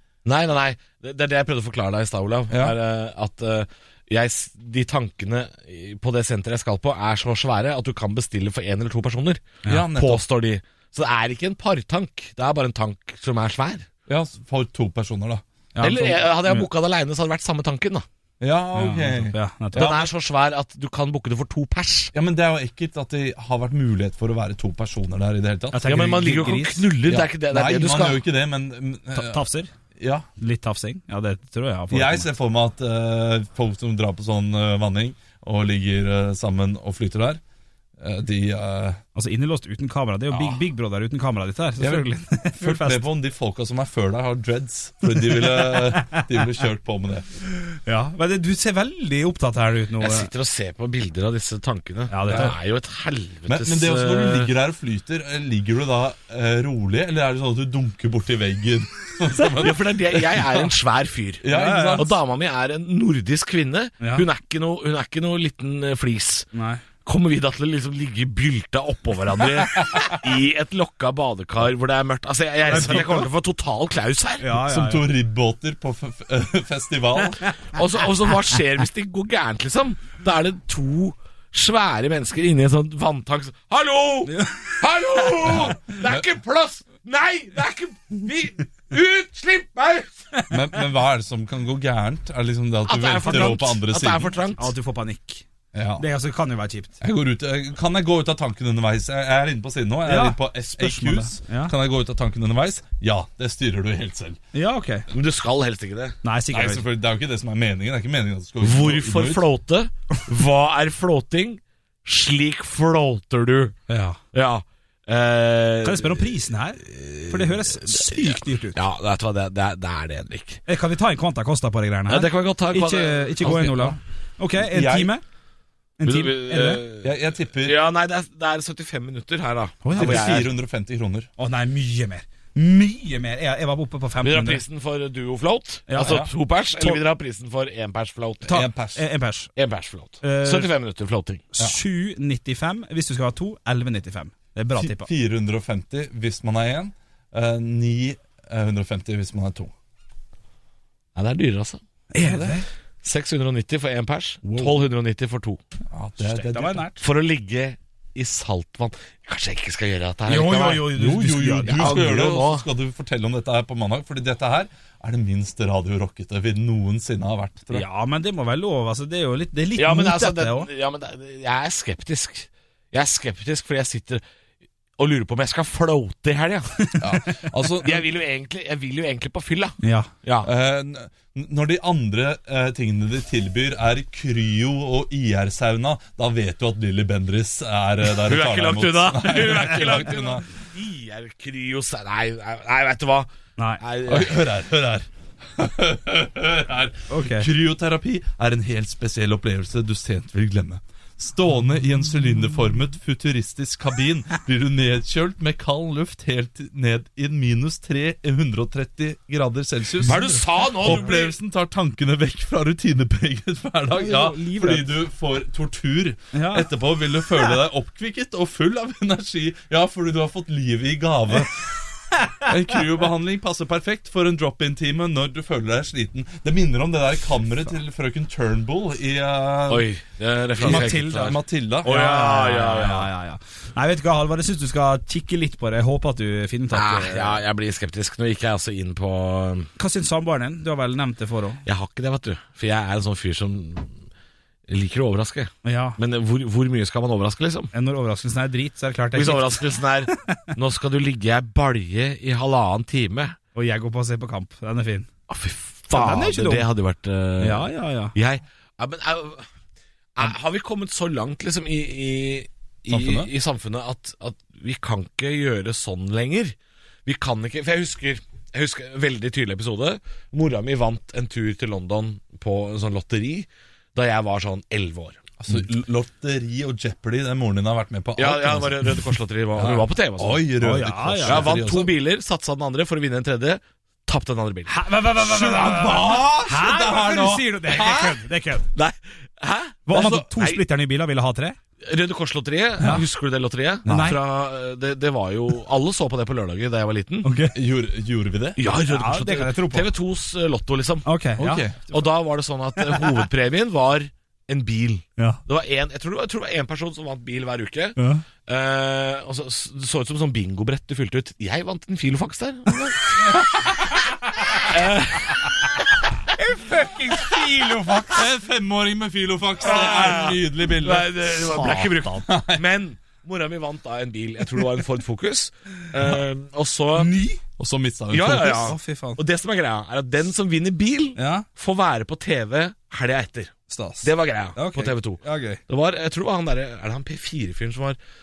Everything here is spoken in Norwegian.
Nei, nei, nei. Det, det er det jeg prøvde å forklare deg i stad, Olav. Ja. Er, eh, at eh, jeg, s- de tankene i- på det senteret jeg skal på, er så svære at du kan bestille for én eller to personer. Ja, nettopp. påstår de. Så det er ikke en partank. Det er bare en tank som er svær. Ja, Mm. for to personer, da. Ja, eller sånn- eh, hadde jeg booka det aleine, så hadde det vært samme tanken, da. Ja, Ja, nettopp. ok. Ja, nettopp. Den er så svær at du kan booke det for to pers. Ja, men Det er jo ekkelt at det har vært mulighet for å være to personer der. i det hele tatt Jeg tenker Ja, men man gri- ligger jo ikke og gris. knuller. Det er ikke det, det, er Nei, det du man skal gjør jo ikke det, men mm, Ta- Tafser? ja. Litt tafsing? Ja, det tror jeg. har forekommet. Jeg ser for meg at eh, folk som drar på sånn eh, vanning og ligger eh, sammen og flyter der, eh, de uh, Altså Innelåst uten kamera. Det er jo Big, big Brother uten kamera, ditt her. Selvfølgelig. Full Fulgt med fest. på om de folka som er før deg, har dreads. For de ville, de ville kjørt på med det. Ja. Men det, du ser veldig opptatt her ut nå. Jeg sitter og ser på bilder av disse tankene. Ja, det det, er- er jo et Men, helvetes men det er også når du eh, ligger der og flyter, eh, ligger du da eh, rolig, eller er det sånn at du dunker borti veggen? ja, for det er det, jeg er en svær fyr. Ja, ikke sant? Og dama mi er en nordisk kvinne. Ja. Hun, er ikke noe, hun er ikke noe liten eh, flis. Nei. Kommer vi da til å liksom ligge bylta oppå hverandre i et lokka badekar hvor det er mørkt? Altså, jeg, jeg, jeg, jeg kommer til å få total klaus her. Ja, ja, Som ja. to ribbåter på f f festival. Og så, og så hva skjer hvis det går gærent, liksom? Da er det to svære mennesker inni en sånn vanntank som Hallo! Hallo! Det er ikke plass! Nei, det er ikke Vi Ut! Slipp meg ut! Men, men hva er det som kan gå gærent? Er det liksom det at At du det er for velter over trangt. på andre At det er siden? for trangt. Ja, at du får panikk. Ja. Det altså, kan jo være kjipt. Jeg går ut, jeg- kan jeg gå ut av tanken underveis? Jeg jeg er inne på siden nå. Jeg er Ja, inne på SAQs. spørsmålet. Ja. Kan jeg gå ut av tanken underveis? Ja, det styrer du helt selv. Ja, ok. Men du skal helst ikke det. Nei, Nei, sikkert. selvfølgelig, Det er jo ikke det som er meningen. Det er ikke meningen at du skal gå ut- Hvorfor gå ut. flåte? Hva er flåting? Slik flåter du. Ja. Ja. Eh, Kan jeg spørre om prisen her? For det høres sykt dyrt ut. Ja, vet du hva, det, det, er- det er det, Henrik. Eh, Kan vi ta en Quanta Costa på de greiene Ja, her? det kan vi godt ta. Altså, ikke, ikke gå inn, Olav. Ok, en Jeg- time? En Vil du- time? Er det det? Jeg, jeg tipper, Ja, nei, det er, det er 75 minutter her, da. Å, ja, Her hvor tipper jeg er. 450 kroner. Å nei, mye mer. Mye mer. Jeg, jeg var oppe på Vil dere ha 1500. prisen for duo float? Ja, altså ja. to pers? Eller vil dere ha prisen for én pers float? Ta En pers. eh, En pers. Én pers float. Eh, 75 minutter floating. 795 hvis du skal ha to. 1195. Det er bra Fi- tippa. 450 hvis man er én. eh, 950 hvis man er to. Nei, det er dyrere, altså. Er det? 690 for én pers, 1290 for to. Ja, det, det, Det var nært. For å ligge i saltvann Kanskje jeg ikke skal gjøre dette her? Jo, jo, likevel. jo. Jo, jo, jo, du det. skal gjøre angrer det, og nå. så skal du fortelle om dette her på mandag. Fordi dette her er det minst radiorockete vi noensinne har vært. Tror jeg. Ja, men det må være lov. Altså, det er jo litt, det er litt Ja, men, altså, motete det, òg. ja, men det, jeg er skeptisk. Jeg er skeptisk fordi jeg sitter og lurer på om jeg skal floate i helga. Altså, Jeg vil jo egentlig, jeg vil jo egentlig på fylla. Ja. Ja. eh, n- når de andre eh, tingene de tilbyr, er Kryo og IR-sauna, da vet du at Lilly Bendriss er eh, der Hun er og tar ikke deg langt imot. unna! Nei, Hun er ikke langt unna. IR Kryos Nei, nei, nei, vet du hva? Nei. Nei, Oi, hør her, hør her. hør her. Ok. Kryoterapi er en helt spesiell opplevelse du sent vil glemme. Stående i en sylinderformet, futuristisk kabin blir du nedkjølt med kald luft helt ned i minus 330 grader celsius. Hva er det du sa nå? Du blir- Opplevelsen tar tankene vekk fra rutinepreget hverdag. Ja, fordi du får tortur. Ja. Etterpå vil du føle deg oppkvikket og full av energi. Ja, fordi du har fått livet i gave. En kryobehandling passer perfekt for en drop-in-time når du føler deg sliten. Det minner om det der kammeret til frøken Turnbull i eh, Oi, det er referanse jeg ikke Matilda. tar. Matilda. Å, ja, Ah, ja, ja. Nei, vet du hva, Halvard, jeg syns du skal kikke litt på det. Jeg håper at du finner ut at eh, Nei, Ah, ja, jeg blir skeptisk. Nå gikk jeg altså inn på Hva syns samboeren din? Du har vel nevnt det for henne? Jeg har ikke det, vet du. For jeg er en sånn fyr som liker å overraske. Ja. Men hvor, hvor mye skal man overraske, liksom? Når overraskelsen er drit, så er det klart jeg Hvis overraskelsen er 'nå skal du ligge i ei balje i halvannen time' Og jeg går på og ser på kamp. Den er fin. Å, fy Ja, den faen, er ikke dum. det hadde jo vært eh, Ja, ja, ja. Jeg ja, men, er, er, Har vi kommet så langt, liksom, i, i, i, Samfunnet? i samfunnet at, at vi kan ikke gjøre sånn lenger? Vi kan ikke For jeg husker jeg husker en veldig tydelig episode. Mora mi vant en tur til London på en sånn lotteri da jeg var sånn elleve år. Altså, lotteri og Jeopardy, det moren din har vært med på. Ja, alt, ja, altså. det var sånn. Røde Kors-lotteri. var- Hun var på TV. og sånn. Oi, Røde Å, ja, Kors. ja. Ja, jeg vant to biler, satsa den andre for å vinne en tredje. Tapte den andre bilen. Hæ? Hva, hva, hva, hva, hva, hva, hva? Hva Hæ? skjedde her Ah, nå? Hvorfor sier du det? Det er kødd. Det er kødd. Nei, hæ? Hva om han Altså, hadde to nei, splitter nye biler og ville ha tre? Røde Kors-lotteriet, husker du det lotteriet? Nei. Fra, det, det var jo Alle så på det på lørdager da jeg var liten. Ok. Gjorde, gjorde vi det? Ja, Røde Ja, det kan jeg tro Kors-lotteriet. på. TV2s lotto, liksom. eh, Ok, ja. Ok. Og da var det sånn at eh, hovedpremien var en bil. ja. Det var en, jeg tror det var- jeg tror det var én person som vant bil hver uke. Ja. Eh, og så, det så ut som sånn bingobrett du fylte ut. Jeg vant en filofax der. Filofax. En femåring med filofax. Det er et nydelig bilde. Nei, det, det var ble ikke brukt. Men mora mi vant da en bil. Jeg tror det var en Ford Focus. Eh, og så Ny. Og så mista hun Ja, ja, ja. fokus. Å, fy faen. Og det som er greia, er at den som vinner bil, Ja. får være på TV helga etter. Stas. Det var greia Ok. på TV2. Ja, gøy. Det var, jeg tror det var han derre Er det han P4-fyren som var